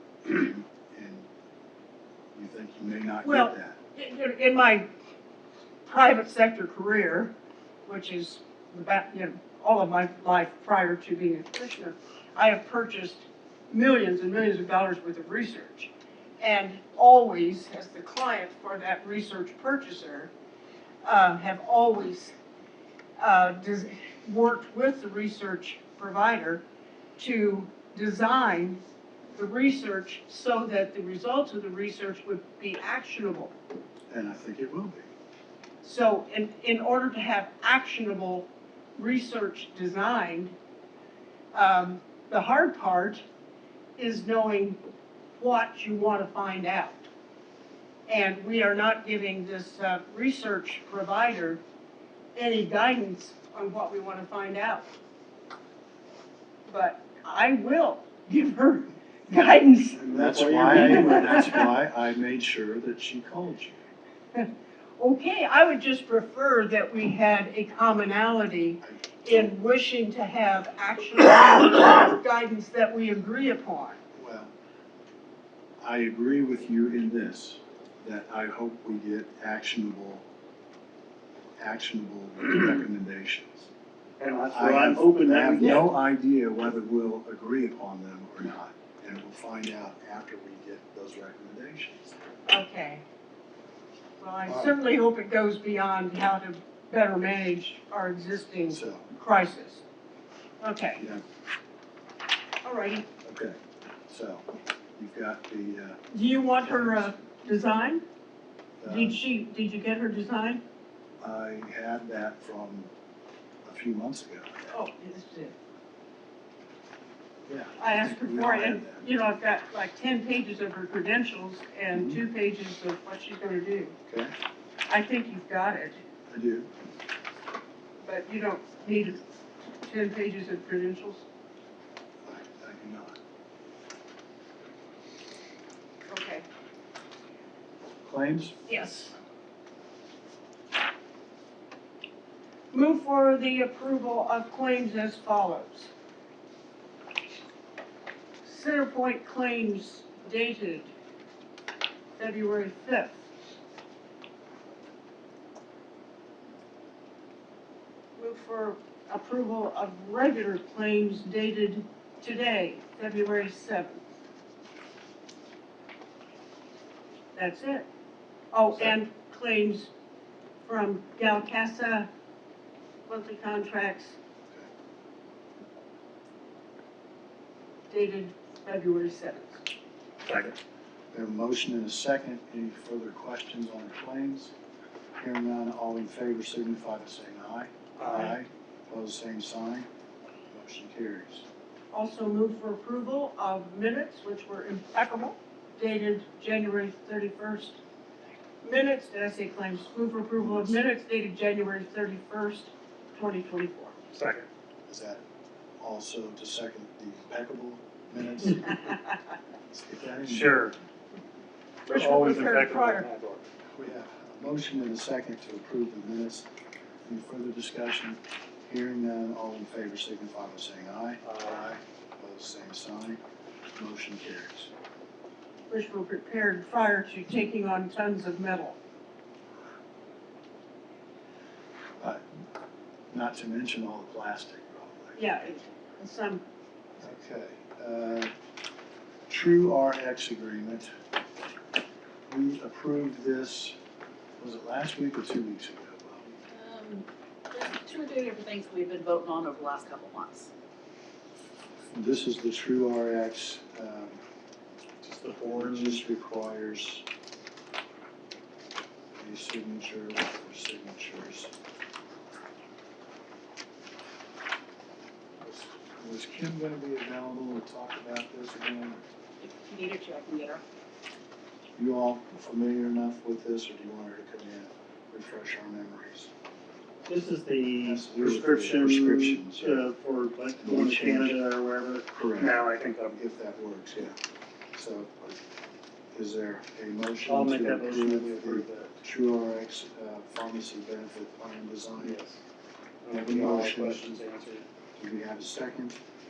and you think you may not Well- get that. In- In in my private sector career, which is about, you know, all of my life prior to being a commissioner, I have purchased millions and millions of dollars worth of research. And always, as the client for that research purchaser, uh, have always uh, des- worked with the research provider to design the research so that the results of the research would be actionable. And I think it will be. So in, in order to have actionable research designed, um, the hard part is knowing what you want to find out. And we are not giving this, uh, research provider any guidance on what we want to find out. But I will give her guidance. And that's That's why, why I- you're- that's why I made sure that she called you. Okay, I would just prefer that we had a commonality in wishing to have actual guidance that we agree upon. Well, I agree with you in this, that I hope we get actionable, actionable recommendations. And that's I what I'm have- hoping that we I have get. no idea whether we'll agree upon them or not, and we'll find out after we get those recommendations. Okay. Well, I certainly hope it goes beyond how to better manage our existing So, crisis. Okay, yeah, all righty. okay, so you've got the, uh, Do you want her, uh, design? Did uh, um, she, did you get her design? I had that from a few months ago. Oh, yes, it is. Yeah. I asked her We for all it, had and, that. you know, I've got like ten pages of her credentials and two pages of what she's gonna do. Okay, I think you've got it, I do. but you don't need ten pages of credentials, I I do not. okay? Claims? Yes. Move for the approval of claims as follows. Centerpoint claims dated February fifth. Move for approval of regular claims dated today, February seventh. That's it. Oh, and claims from Galcasa, monthly contracts dated February seventh. We have a motion and a second. Any further questions on the claims? Hearing none, all in favor signify by saying aye. Aye. Opposed, same sign. Motion carries. Also move for approval of minutes which were impeccable dated January thirty-first. Minutes, did I say claims? Move for approval of minutes dated January thirty-first, twenty twenty-four. Second. Is that also to second the impeccable minutes? Mm. Let's get that in. Sure. Which They're one always was heard effective prior? in that order. We have a motion and a second to approve the minutes. Any further discussion? Hearing none, all in favor signify by saying aye. Aye. Opposed, same sign. Motion carries. which were prepared prior to taking on tons of metal. Not to mention all the plastic, probably. Yeah, it- and some Okay, uh, True RX agreement. We approved this, was it last week or two weeks ago? Bobby? Um, There's two or three different things that we've been voting on over the last couple months. This is the True RX, um, orange just requires a signature or signatures. Was- Was Kim gonna be available to talk about this again? If you need her to, I can get her. You all familiar enough with this, or do you want her to come in, refresh our memories? This is the That's the prescription, prescriptions, yeah. uh, for like going to Canada or wherever. Now, I think I'm, If that works, yeah. So, is there a motion? I'll make to that motion that we approve approve that. the True Rx uh, pharmacy benefit plan design? Yes. Make a And all motion. questions answered. Do we have a second?